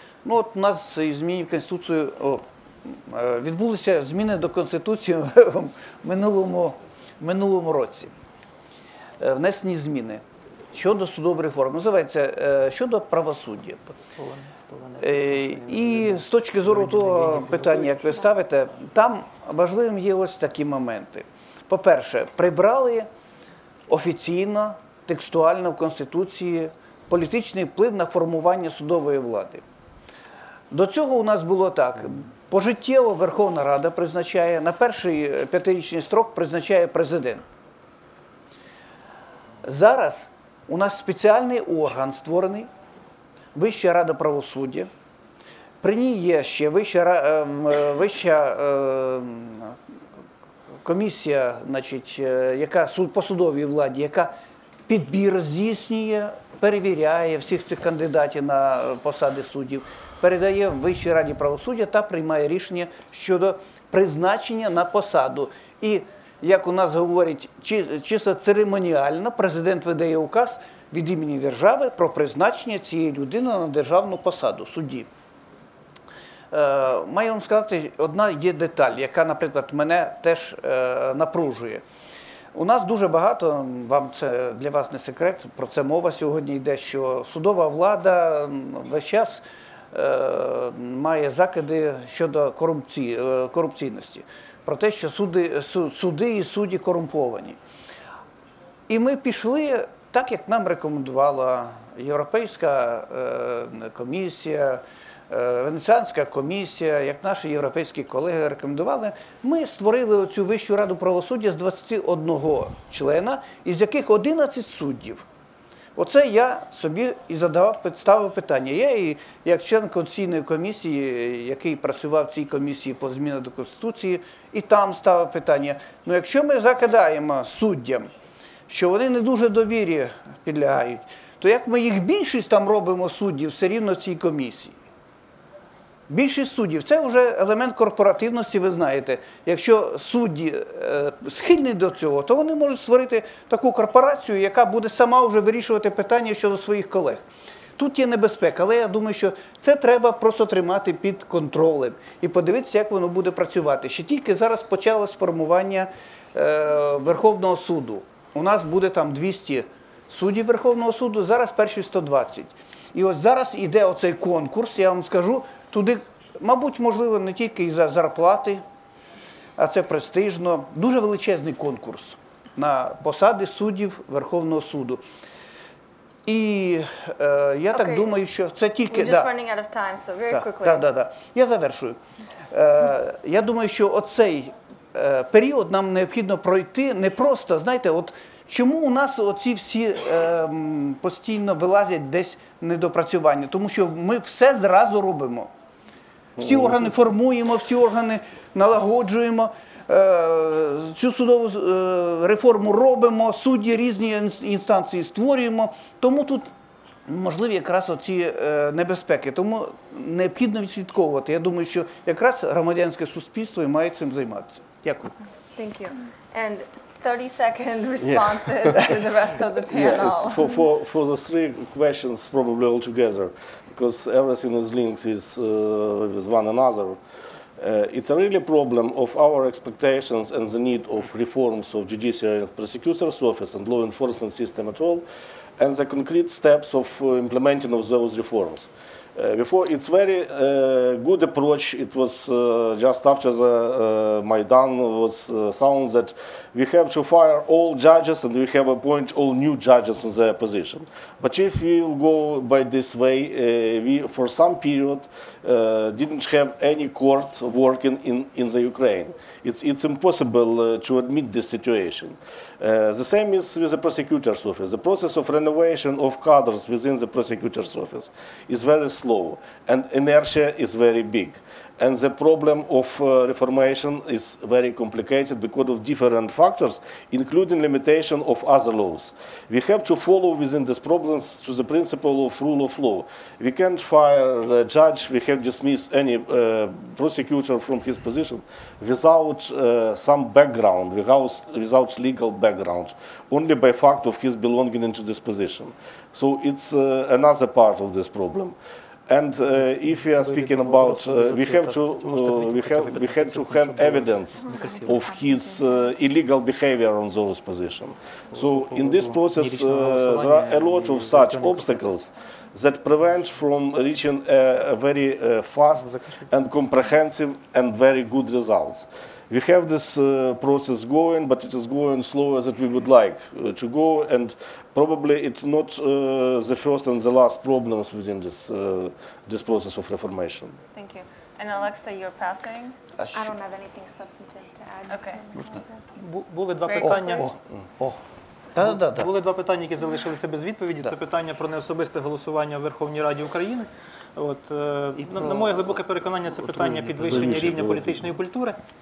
Ну вот нас изменили Конституцию, е, відбулися зміни до Конституції в минулому, минулому році. Е, Внесені зміни щодо судової реформи. Називається е, щодо правосуддя. І з точки зору того питання, як ви ставите, там важливим є ось такі моменти. По-перше, прибрали офіційно, текстуально в Конституції політичний вплив на формування судової влади. До цього у нас було так: пожиттєво Верховна Рада призначає, на перший е, п'ятирічний строк призначає президент. Зараз у нас спеціальний орган створений Вища рада правосуддя, При ній є ще вища, ем, е, вища комісія, значить, е, яка по судовій владі, яка підбір здійснює, перевіряє всіх цих кандидатів на е, посади суддів, передає Вищій раді правосуддя та приймає рішення щодо призначення на посаду. І як у нас говорять, чисто церемоніально президент видає указ від імені держави про призначення цієї людини на державну посаду судді. Е, Маю вам сказати, одна є деталь, яка, наприклад, мене теж е, напружує. У нас дуже багато, вам це для вас не секрет, про це мова сьогодні йде, що судова влада весь час має закиди щодо корупції, е, корупційності, про те, що суди, суди і судді корумповані. І ми пішли так, як нам рекомендувала Європейська е, комісія, е, Венеціанська комісія, як наші європейські колеги рекомендували. Ми створили цю Вищу раду правосуддя з 21 члена, із яких 11 суддів. Оце я собі і задавав ставив питання. Я і як член Конституційної комісії, який працював в цій комісії по змінах до Конституції, і там ставив питання. Ну, якщо ми закидаємо суддям, що вони не дуже довірі підлягають, то як ми їх більшість там робимо суддів все рівно в цій комісії? Більшість суддів це вже елемент корпоративності, ви знаєте. Якщо судді е, схильні до цього, то вони можуть створити таку корпорацію, яка буде сама вже вирішувати питання щодо своїх колег. Тут є небезпека, але я думаю, що це треба просто тримати під контролем і подивитися, як воно буде працювати. Ще тільки зараз почалось формування е, Верховного суду. У нас буде там 200 суддів Верховного суду, зараз перші 120. І ось зараз іде оцей конкурс, я вам скажу, туди, мабуть, можливо, не тільки із за зарплати, а це престижно. Дуже величезний конкурс на посади суддів Верховного суду. І е, я так Окей. думаю, що це тільки. Да. time, so very quickly. так, так, так. Я завершую. Е, я думаю, що оцей е, період нам необхідно пройти не просто, знаєте, от чому у нас оці всі е, постійно вилазять десь недопрацювання? Тому що ми все зразу робимо. Всі органи формуємо, всі органи налагоджуємо. е, Цю судову е, реформу робимо, судді різні інстанції створюємо. Тому тут можливі якраз оці е, небезпеки. Тому необхідно відслідковувати. Я думаю, що якраз громадянське суспільство і має цим займатися. Дякую. Thank you. And 30 second responses to the rest of the panel. it's for, for, for the three questions probably all together, because everything is linked with, uh, with one another. Uh, it's a really problem of our expectations and the need of reforms of judiciary and prosecutor's office and law enforcement system at all, and the concrete steps of uh, implementing of those reforms. Uh, before, it's very uh, good approach. It was uh, just after the Maidan was sound that we have to fire all judges and we have appoint all new judges on their position. But if we go by this way, we for some period didn't have any court working in, in the Ukraine. It's, it's impossible uh, to admit this situation. Uh, the same is with the prosecutor's office. The process of renovation of cadres within the prosecutor's office is very slow, and inertia is very big. And the problem of uh, reformation is very complicated because of different factors, including limitation of other laws. We have to follow within these problems to the principle of rule of law. We can't fire a judge, we have dismissed any uh, prosecutor from his position without uh, some background, without, without legal background, only by fact of his belonging into this position. So it's uh, another part of this problem. And uh, if we are speaking about, uh, we have to, uh, we have, we had to have evidence of his uh, illegal behavior on those positions. So in this process, uh, there are a lot of such obstacles that prevent from reaching a, a very uh, fast and comprehensive and very good results. We have this uh, process going, but it is going slower than we would like uh, to go, and probably it's not uh, the first and the last problems within this, uh, this process of reformation. Thank you. And Alexa, you're passing? I don't have anything substantive to add. Okay. Були два питання. Да, да, да. Були два питання, які залишилися без відповіді. Це питання про неособисте голосування в Верховній Раді України. От, е, на, на моє глибоке переконання, це питання підвищення рівня політичної культури.